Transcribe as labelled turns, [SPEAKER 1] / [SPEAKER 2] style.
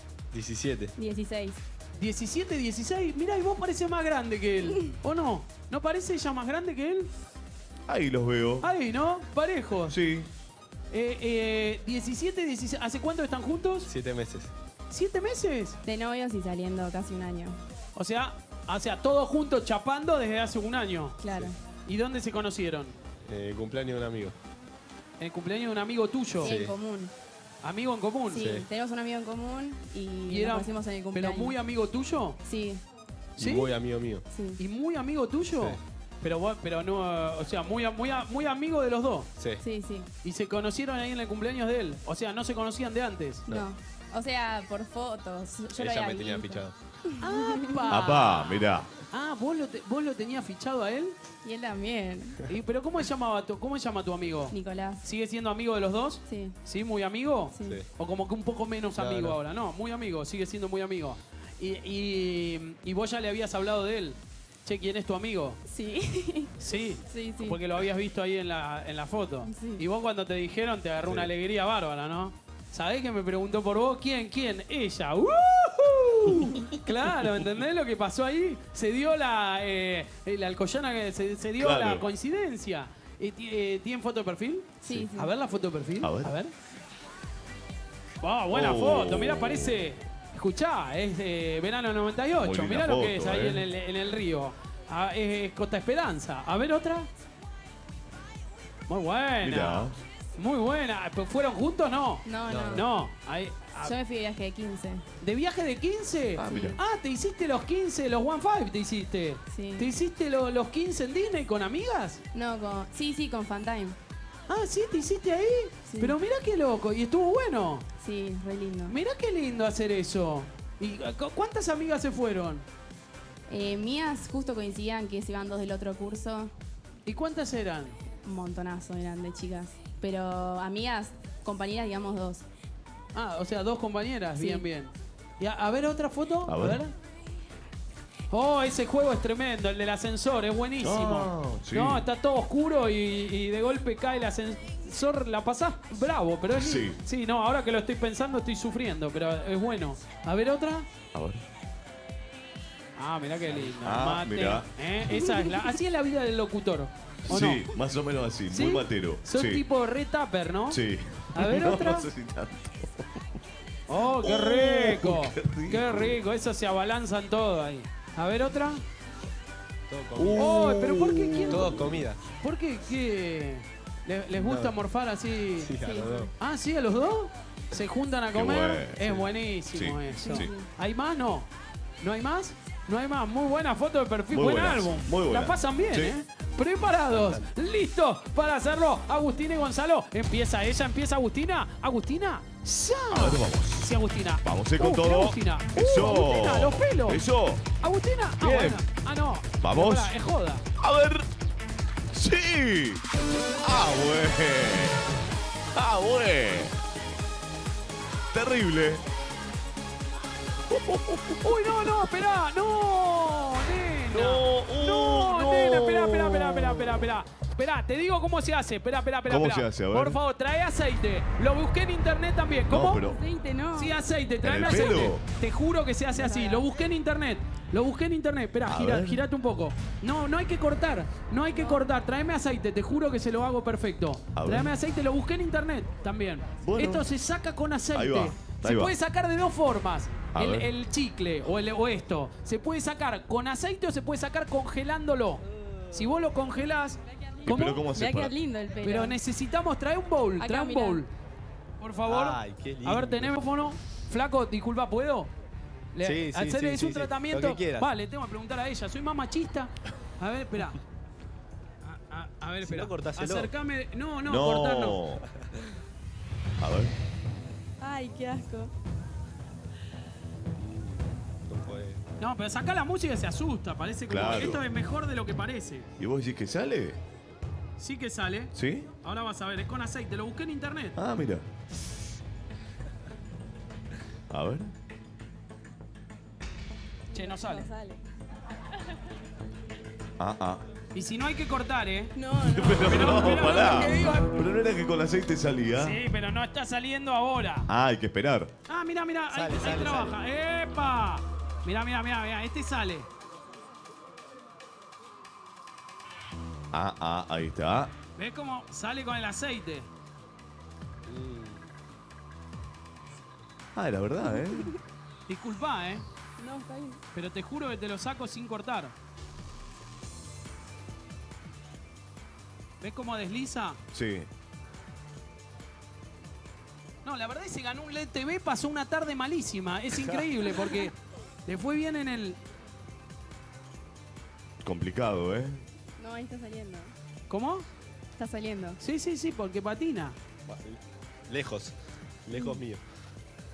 [SPEAKER 1] 17.
[SPEAKER 2] 16.
[SPEAKER 3] 17, 16. Mirá, y vos pareces más grande que él. ¿O no? ¿No parece ella más grande que él?
[SPEAKER 4] Ahí los veo.
[SPEAKER 3] Ahí, ¿no? Parejos.
[SPEAKER 4] Sí.
[SPEAKER 3] Eh, eh, 17, 16. ¿Hace cuánto están juntos?
[SPEAKER 1] 7 meses.
[SPEAKER 3] ¿Siete meses?
[SPEAKER 2] De novios y saliendo casi un año.
[SPEAKER 3] O sea, o sea, todos juntos chapando desde hace un año.
[SPEAKER 2] Claro.
[SPEAKER 3] ¿Y dónde se conocieron?
[SPEAKER 1] Eh, cumpleaños de un amigo.
[SPEAKER 3] En el cumpleaños de un amigo tuyo.
[SPEAKER 2] Sí, en común.
[SPEAKER 3] Amigo en común.
[SPEAKER 2] Sí, tenemos un amigo en común y,
[SPEAKER 3] Y era,
[SPEAKER 2] nos conocimos en el
[SPEAKER 3] pero
[SPEAKER 2] cumpleaños.
[SPEAKER 3] muy amigo tuyo.
[SPEAKER 2] Sí,
[SPEAKER 3] ¿Sí?
[SPEAKER 1] Muy amigo mío.
[SPEAKER 2] sí.
[SPEAKER 3] ¿Y muy amigo tuyo?
[SPEAKER 1] Sí.
[SPEAKER 3] Pero vos- pero no, o sea, muy, muy, muy amigo de los dos.
[SPEAKER 1] Sí.
[SPEAKER 2] Sí, sí.
[SPEAKER 3] Y se conocieron ahí en el cumpleaños de él. O sea, no se conocían de antes.
[SPEAKER 2] No. O sea, por fotos. Yo lo
[SPEAKER 1] Ella
[SPEAKER 2] había
[SPEAKER 1] me tenía
[SPEAKER 2] visto.
[SPEAKER 1] fichado.
[SPEAKER 3] ¡Apa!
[SPEAKER 4] Apá, mirá.
[SPEAKER 3] Ah, ¿vos lo, te- ¿vos lo tenías fichado a él?
[SPEAKER 2] Y él también.
[SPEAKER 3] Y- ¿Pero cómo se llamaba tu, cómo se llama tu amigo?
[SPEAKER 2] Nicolás.
[SPEAKER 3] ¿Sigue siendo amigo de los dos?
[SPEAKER 2] Sí,
[SPEAKER 3] ¿Sí? ¿Muy amigo?
[SPEAKER 2] sí.
[SPEAKER 1] Sí.
[SPEAKER 3] ¿O como que un poco menos
[SPEAKER 1] No,
[SPEAKER 3] amigo
[SPEAKER 1] no.
[SPEAKER 3] ahora? No, muy amigo, sigue siendo muy amigo. Y, y- y vos ya le habías hablado de él. Che, ¿quién es tu amigo?
[SPEAKER 2] Sí.
[SPEAKER 3] Sí.
[SPEAKER 2] Sí, sí.
[SPEAKER 3] Porque lo habías visto ahí en la, en la foto.
[SPEAKER 2] Sí.
[SPEAKER 3] Y vos cuando te dijeron te agarró una alegría bárbara, ¿no? ¿Sabés que me preguntó por vos? ¿Quién? ¿Quién? Ella. ¡Woohoo! claro, ¿entendés lo que pasó ahí? Se dio la... Eh, la alcoyana que se, se dio
[SPEAKER 4] Claro.
[SPEAKER 3] la coincidencia. Eh, ti- eh, ¿Tienen foto de perfil?
[SPEAKER 2] Sí, sí.
[SPEAKER 3] A ver la foto de perfil.
[SPEAKER 4] A ver.
[SPEAKER 3] A ver. Ah, buena
[SPEAKER 4] Oh.
[SPEAKER 3] foto. Mirá, parece... Escuchá, es de verano 98.
[SPEAKER 4] Muy linda
[SPEAKER 3] Mirá lo que es
[SPEAKER 4] foto,
[SPEAKER 3] ahí
[SPEAKER 4] eh.
[SPEAKER 3] en, el, en el río. Ah, es Costa Esperanza. A ver otra. Muy buena.
[SPEAKER 4] Mirá.
[SPEAKER 3] Muy buena. ¿Pero ¿Fueron juntos? No.
[SPEAKER 2] No, no.
[SPEAKER 3] No. Ahí- ah,
[SPEAKER 2] Yo me fui de viaje de 15.
[SPEAKER 3] ¿De viaje de 15?
[SPEAKER 4] Ah, mira.
[SPEAKER 3] Ah, te hiciste los 15, los One Five te hiciste.
[SPEAKER 2] Sí.
[SPEAKER 3] ¿Te hiciste lo- los 15 en Disney con amigas?
[SPEAKER 2] No, con... Sí, sí, con Fantime.
[SPEAKER 3] Ah, sí, te hiciste ahí.
[SPEAKER 2] Sí.
[SPEAKER 3] Pero mirá qué loco. Y estuvo bueno.
[SPEAKER 2] Sí, re lindo.
[SPEAKER 3] Mirá qué lindo hacer eso. ¿Y cu- cuántas amigas se fueron?
[SPEAKER 2] Eh, mías justo coincidían que se iban dos del otro curso.
[SPEAKER 3] ¿Y cuántas eran?
[SPEAKER 2] Un montonazo eran de chicas. Pero amigas, compañeras, digamos dos.
[SPEAKER 3] Ah, o sea, dos compañeras.
[SPEAKER 2] Sí.
[SPEAKER 3] Bien, bien. Y a, a ver otra foto.
[SPEAKER 4] A ver.
[SPEAKER 3] Oh, ese juego es tremendo, el del ascensor, es buenísimo.
[SPEAKER 4] Ah, sí.
[SPEAKER 3] No, está todo oscuro y, y de golpe cae el ascensor, la pasás bravo, pero es
[SPEAKER 4] Sí.
[SPEAKER 3] sí, no, ahora que lo estoy pensando estoy sufriendo, pero es bueno. A ver otra.
[SPEAKER 4] A ver.
[SPEAKER 3] Ah, mirá qué lindo.
[SPEAKER 4] Ah,
[SPEAKER 3] Mate.
[SPEAKER 4] mirá.
[SPEAKER 3] ¿eh? Esa es la, así es la vida del locutor. ¿O
[SPEAKER 4] Sí,
[SPEAKER 3] no?
[SPEAKER 4] más o menos así.
[SPEAKER 3] ¿Sí?
[SPEAKER 4] Muy matero.
[SPEAKER 3] Son
[SPEAKER 4] sí.
[SPEAKER 3] tipo re tupper, ¿no?
[SPEAKER 4] Sí.
[SPEAKER 3] A ver,
[SPEAKER 4] no,
[SPEAKER 3] otra.
[SPEAKER 4] No sé si tanto.
[SPEAKER 3] Oh, qué
[SPEAKER 4] Oh,
[SPEAKER 3] rico.
[SPEAKER 4] qué rico.
[SPEAKER 3] Qué rico. Eso se abalanzan todo ahí. A ver otra.
[SPEAKER 1] Todo comida.
[SPEAKER 3] Oh, pero ¿por qué quién?
[SPEAKER 1] Todo comida.
[SPEAKER 3] ¿Por qué? ¿Qué? ¿Le- ¿Les gusta
[SPEAKER 1] No.
[SPEAKER 3] morfar así?
[SPEAKER 1] Sí, a
[SPEAKER 2] Sí.
[SPEAKER 1] los dos.
[SPEAKER 3] Ah, sí, a los dos. ¿Se juntan a
[SPEAKER 4] Qué
[SPEAKER 3] comer?
[SPEAKER 4] bueno,
[SPEAKER 3] es
[SPEAKER 4] sí.
[SPEAKER 3] buenísimo
[SPEAKER 4] Sí,
[SPEAKER 3] eso.
[SPEAKER 4] sí.
[SPEAKER 3] ¿Hay más? No. ¿No hay más? No hay más. Muy buena foto de perfil.
[SPEAKER 4] Muy
[SPEAKER 3] Buen
[SPEAKER 4] buenas,
[SPEAKER 3] álbum.
[SPEAKER 4] muy buenas.
[SPEAKER 3] La pasan bien,
[SPEAKER 4] Sí.
[SPEAKER 3] ¿eh? Preparados, listos para hacerlo. Agustina y Gonzalo. Empieza ella, empieza Agustina. Agustina, ya.
[SPEAKER 4] A ver, vamos.
[SPEAKER 3] Sí, Agustina.
[SPEAKER 4] Vamos, eh, con
[SPEAKER 3] Uh,
[SPEAKER 4] todo.
[SPEAKER 3] Agustina. Uh,
[SPEAKER 4] Eso.
[SPEAKER 3] Agustina, los pelos.
[SPEAKER 4] Eso.
[SPEAKER 3] Agustina. Ah,
[SPEAKER 4] Bien.
[SPEAKER 3] bueno. Ah, no.
[SPEAKER 4] Vamos.
[SPEAKER 3] Es joda.
[SPEAKER 4] A ver. Sí. Ah, güey. Ah, güey. Terrible.
[SPEAKER 3] Uy, no, no, esperá. No, nena.
[SPEAKER 4] No, uh,
[SPEAKER 3] no,
[SPEAKER 4] no.
[SPEAKER 3] nena, esperá, esperá, esperá, esperá, esperá, esperá. Esperá, te digo cómo se hace. Esperá, esperá, esperá.
[SPEAKER 4] ¿Cómo
[SPEAKER 3] esperá.
[SPEAKER 4] se hace? A ver.
[SPEAKER 3] Por favor, trae aceite. Lo busqué en internet también. ¿Cómo?
[SPEAKER 4] No, pero.
[SPEAKER 2] Aceite, no.
[SPEAKER 3] Sí, aceite, tráeme
[SPEAKER 4] el
[SPEAKER 3] aceite.
[SPEAKER 4] pelo?
[SPEAKER 3] Te juro que se hace así. Lo busqué en internet. Lo busqué en internet. Espera,
[SPEAKER 4] A
[SPEAKER 3] gira, girate un poco. No, no hay que cortar. No hay que cortar. Tráeme aceite. Te juro que se lo hago perfecto. Tráeme aceite. Lo busqué en internet también.
[SPEAKER 4] Bueno.
[SPEAKER 3] Esto se saca con aceite.
[SPEAKER 4] Ahí va,
[SPEAKER 3] Se
[SPEAKER 4] va.
[SPEAKER 3] puede sacar de dos formas. El, chicle o, el, o esto. Se puede sacar con aceite o se puede sacar congelándolo. Si vos lo congelás.
[SPEAKER 4] ¿Y pero cómo
[SPEAKER 2] Me va
[SPEAKER 4] haces
[SPEAKER 2] a quedar
[SPEAKER 4] para.?
[SPEAKER 2] lindo el pelo.
[SPEAKER 3] Pero necesitamos, trae un bowl,
[SPEAKER 2] Acá,
[SPEAKER 3] trae un
[SPEAKER 2] mirá.
[SPEAKER 3] bowl. Por favor.
[SPEAKER 1] Ay, qué lindo.
[SPEAKER 3] A ver, tenemos teléfono. Flaco, disculpa, ¿puedo? Le-
[SPEAKER 1] Sí, sí,
[SPEAKER 3] es
[SPEAKER 1] sí,
[SPEAKER 3] un
[SPEAKER 1] sí.
[SPEAKER 3] tratamiento. Vale, tengo que preguntar a ella. Soy más machista. A ver, espera. A, a- a ver,
[SPEAKER 1] Si
[SPEAKER 3] espera.
[SPEAKER 1] no, cortáselo.
[SPEAKER 3] Acercame. No, no,
[SPEAKER 4] No.
[SPEAKER 3] cortar no.
[SPEAKER 4] A ver.
[SPEAKER 2] Ay, qué asco.
[SPEAKER 1] No,
[SPEAKER 3] pero saca la música y se asusta. Parece como
[SPEAKER 4] Claro.
[SPEAKER 3] esto es mejor de lo que parece.
[SPEAKER 4] ¿Y vos decís que sale?
[SPEAKER 3] Sí que sale.
[SPEAKER 4] ¿Sí?
[SPEAKER 3] Ahora vas a ver, es con aceite. Lo busqué en internet.
[SPEAKER 4] Ah, mira. A ver.
[SPEAKER 3] Che, no sale.
[SPEAKER 2] No sale.
[SPEAKER 4] Ah, ah.
[SPEAKER 3] Y si no hay que cortar, ¿eh?
[SPEAKER 2] No, no.
[SPEAKER 4] Pero,
[SPEAKER 3] Pero-
[SPEAKER 4] no,
[SPEAKER 3] pero
[SPEAKER 4] pará.
[SPEAKER 3] lo que digo es-
[SPEAKER 4] Pero no era que con aceite salía.
[SPEAKER 3] Sí, pero no está saliendo ahora.
[SPEAKER 4] Ah, hay que esperar.
[SPEAKER 3] Ah, mira, mira, ahí,
[SPEAKER 1] Sale,
[SPEAKER 3] ahí
[SPEAKER 1] sale,
[SPEAKER 3] trabaja. ¡Epa! Mira, mira, mira, mira, este sale.
[SPEAKER 4] Ah, ah, ahí está.
[SPEAKER 3] ¿Ves cómo sale con el aceite?
[SPEAKER 4] Ah, era verdad, ¿eh?
[SPEAKER 3] Disculpa, ¿eh?
[SPEAKER 2] No, está bien.
[SPEAKER 3] Pero te juro que te lo saco sin cortar. ¿Ves cómo desliza?
[SPEAKER 4] Sí.
[SPEAKER 3] No, la verdad es que se ganó un LED TV, pasó una tarde malísima. Es increíble porque le fue bien en el...
[SPEAKER 4] Complicado, ¿eh?
[SPEAKER 2] No, ahí está saliendo.
[SPEAKER 3] ¿Cómo?
[SPEAKER 2] Está saliendo.
[SPEAKER 3] Sí, sí, sí, porque patina.
[SPEAKER 1] Lejos. Lejos mío.